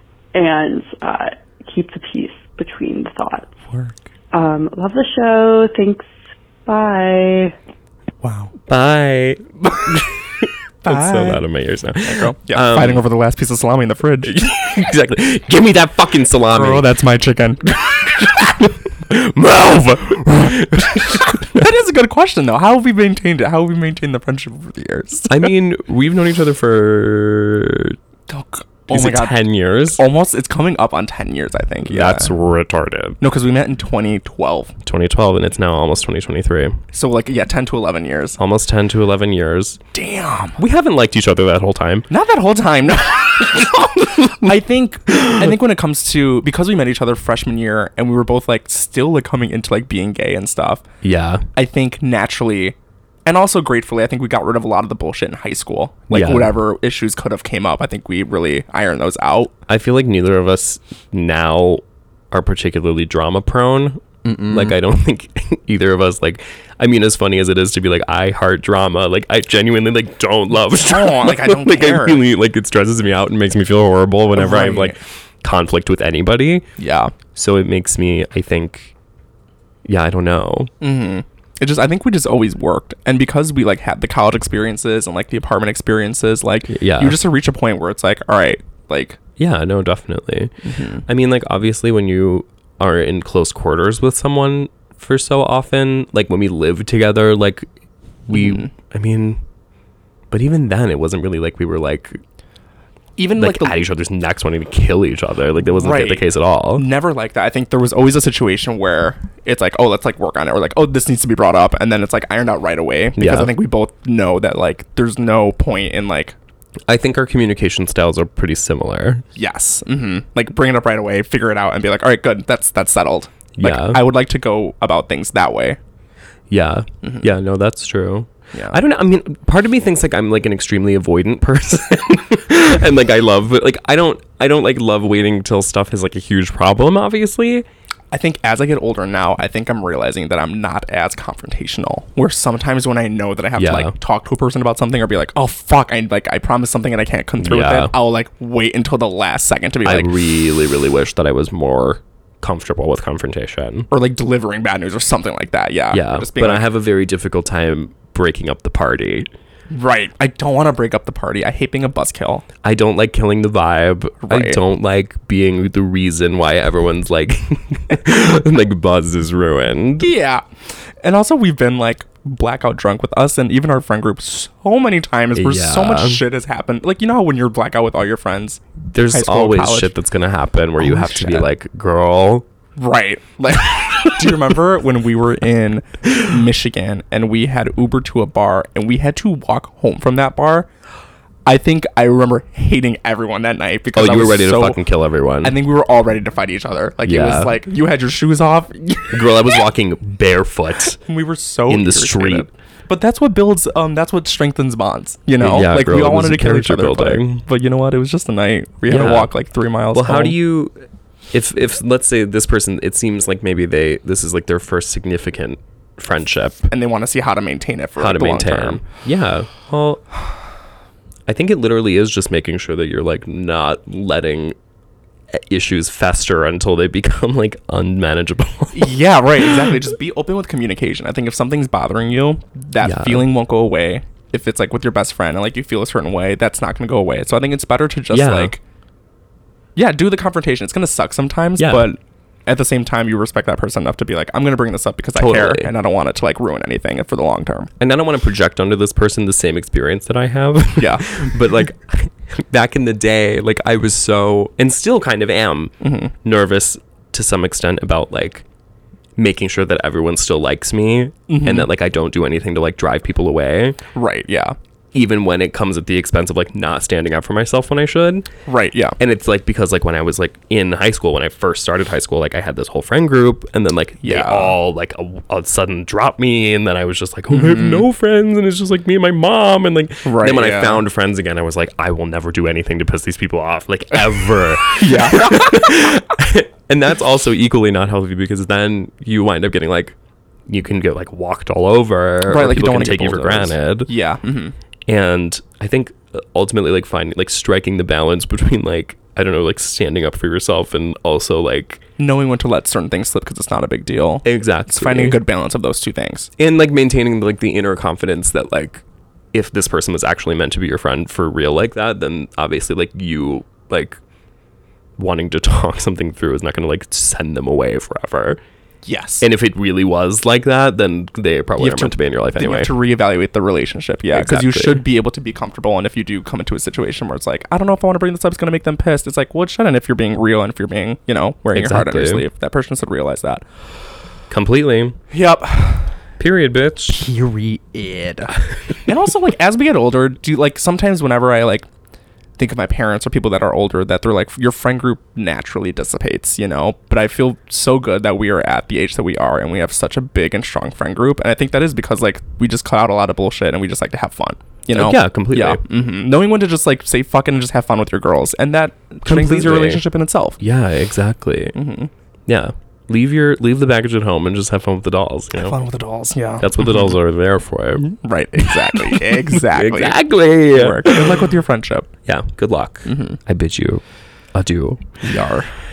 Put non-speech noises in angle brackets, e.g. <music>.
and uh, keep the peace between the thoughts? Work. Um, love the show. Thanks. Bye. Wow. Bye. <laughs> It's so Bye. loud in my ears now. Girl, yeah, Um, fighting over the last piece of salami in the <laughs> fridge. exactly. Give me that fucking salami. <laughs> Bro, that's my chicken. <laughs> <laughs> Move. that is a good question, though. How have we maintained it? How have we maintained the friendship over the years? <laughs> I mean, we've known each other for Oh, g- is oh my it god. ten years. Almost, it's coming up on 10 years, I think. Yeah. That's retarded. No, because we met in 2012. 2012, and it's now almost 2023. So, like, yeah, 10 to 11 years. Almost 10 to 11 years. Damn. We haven't liked each other that whole time. Not that whole time. <laughs> <laughs> No. I think I think when it comes to because we met each other freshman year and we were both like still like coming into like being gay and stuff. Yeah. I think naturally and also gratefully, I think we got rid of a lot of the bullshit in high school. Like Yeah. whatever issues could have came up, I think we really ironed those <laughs> out. I feel like neither of us now are particularly drama prone. Like I don't <laughs> think either of us like. I mean, as funny as it is to be like, I heart drama. Like I genuinely like don't <laughs> love drama. like, I don't like care. I really like it stresses me out and makes me feel horrible whenever I have Right. like conflict with anybody. Yeah. So it makes me, I think, yeah, I don't know. It just I think we just always worked. And because we like had the college experiences and like the apartment experiences, like yeah. you just reach a point where it's like, all right, like Yeah, no, definitely. Mm-hmm. I mean, like, obviously, when you are in close quarters with someone for so often, like when we lived together, like, we, Mm-hmm. I mean, but even then, it wasn't really like we were like, even like, like, at the each other's necks wanting to kill each other. Like, that wasn't the Right. Mm-hmm. case at all. never like that. I think there was always a situation where it's like, oh, let's like work on it, or like, oh, this needs to be brought up, and then it's like ironed out right away because Yeah. I think we both know that like there's no point in like I think our communication styles are pretty similar. yes, hmm like bring it up right away, figure it out, and be like, all right, good, that's that's settled. Like, Yeah. I would like to go about things that way. Yeah. Yeah, no, that's true. Yeah. I don't know. I mean, part of me thinks like I'm like an extremely avoidant <laughs> person. and like I love but like I don't I don't like love waiting till stuff is like a huge problem, obviously. I think as I get older now, I think I'm realizing that I'm not as confrontational. Where sometimes when I know that I have Yeah. to like talk to a person about something or be like, oh fuck, I like I promised something and I can't come through Yeah. with it, I'll like wait until the last second to be I like, really, really wish that I was more comfortable with confrontation. or like delivering bad news or something like that. Yeah. Yeah. Or Just being But I like, have a very difficult time breaking up the party. right. I don't want to break up the party. I hate being a buzzkill. I don't like killing the vibe. I Right. don't like being the reason why everyone's like <laughs> like buzz is ruined. Yeah. And also, we've been like blackout drunk with us and even our friend group so many times where so Yeah. much shit has happened. Like, you know how when you're blackout with all your friends? There's High school, always college. shit that's gonna happen where you Oh, have to be shit. like, girl, Right. Like, <laughs> do you remember when we were in Michigan and we had Uber to a bar and we had to walk home from that bar? I think I remember hating everyone that night because Oh, I you were was ready so- to fucking kill everyone. I think we were all ready to fight each other. Like it Yeah. was like you had your shoes off. <laughs> <laughs> girl, I was walking barefoot. and we were so In the irritated. street. But that's what builds. Um, that's what strengthens bonds. You know, Yeah, like girl, we it all was wanted to kill each character other, but, building. but you know what? It was just a night. We had Yeah. to walk like three miles. Well, how do home. you, if if let's say this person, it seems like maybe they this is like their first significant friendship. And they want to see how to maintain it for How to the maintain? Long term. Yeah. Well, I think it literally is just making sure that you're like not letting issues fester until they <laughs> become like unmanageable. Yeah, right. Exactly. just be open with communication. I think if something's bothering you, that Yeah. feeling won't go away. If it's like with your best friend and like you feel a certain way, that's not going to go away. So I think it's better to just Yeah. like, yeah, do the confrontation. It's going to suck sometimes, Yeah. but at the same time, you respect that person enough to be like, I'm going to bring this up because I Totally. care and I don't want it to like ruin anything for the long term. and I don't want to project onto this person the same experience that I have. <laughs> Yeah. but like back in the day, like I was so and still kind of am nervous to some extent about like making sure that everyone still likes me and that like I don't do anything to like drive people away, Right. Yeah. even when it comes at the expense of like not standing up for myself when I should. Right. Yeah. And it's like because like when I was like in high school, when I first started high school, like I had this whole friend group, and then like they Yeah. all like a, a sudden dropped me, and then I was just like, oh, I have no friends, and it's just like me and my mom, and like Mm-hmm. Right, then when I yeah. found friends again, I was like, I will never do anything to piss these people off, like ever. <laughs> yeah. <laughs> and that's also equally not healthy because then you wind up getting like you can get like walked all over, or right. Like you people can don't want to take you for granted, Yeah. mhm. and I think uh, ultimately like finding like striking the balance between like I don't know like standing up for yourself and also like knowing when to let certain things slip because it's not a big deal. exactly It's finding a good balance of those two things. and like maintaining like the inner confidence that like if this person was actually meant to be your friend for real like that then obviously like you like wanting to <laughs> talk something through is not going to like send them away forever Yes. and if it really was like that then they probably You have aren't meant to be in your life then you anyway have to reevaluate the relationship. Yeah, because you Exactly. should be able to be comfortable. And if you do come into a situation where it's like, I don't know if I want to bring this up, it's going to make them pissed. It's like, well, shut in if you're being real and if you're being, you know, wearing your heart on your Exactly. sleeve. That person should realize that. completely Yep. period bitch Period. <laughs> and also, like, as we get older, do like sometimes whenever I like think of my parents or people that are older, that they're like, your friend group naturally dissipates, you know? But I feel so good that we are at the age that we are and we have such a big and strong friend group. And I think that is because, like, we just cut out a lot of bullshit and we just like to have fun, you know? yeah, completely. hmm Knowing when to just like say fucking and just have fun with your girls. And that strengthens Completely. your relationship in itself. yeah exactly mm-hmm. yeah leave your leave the baggage at home and just have fun with the dolls you know Fun Mm-hmm. with the dolls, yeah. that's what the dolls are there for right. Exactly. <laughs> exactly. exactly Mm-hmm. Work. Good luck with your friendship. yeah good luck i bid you adieu Yar.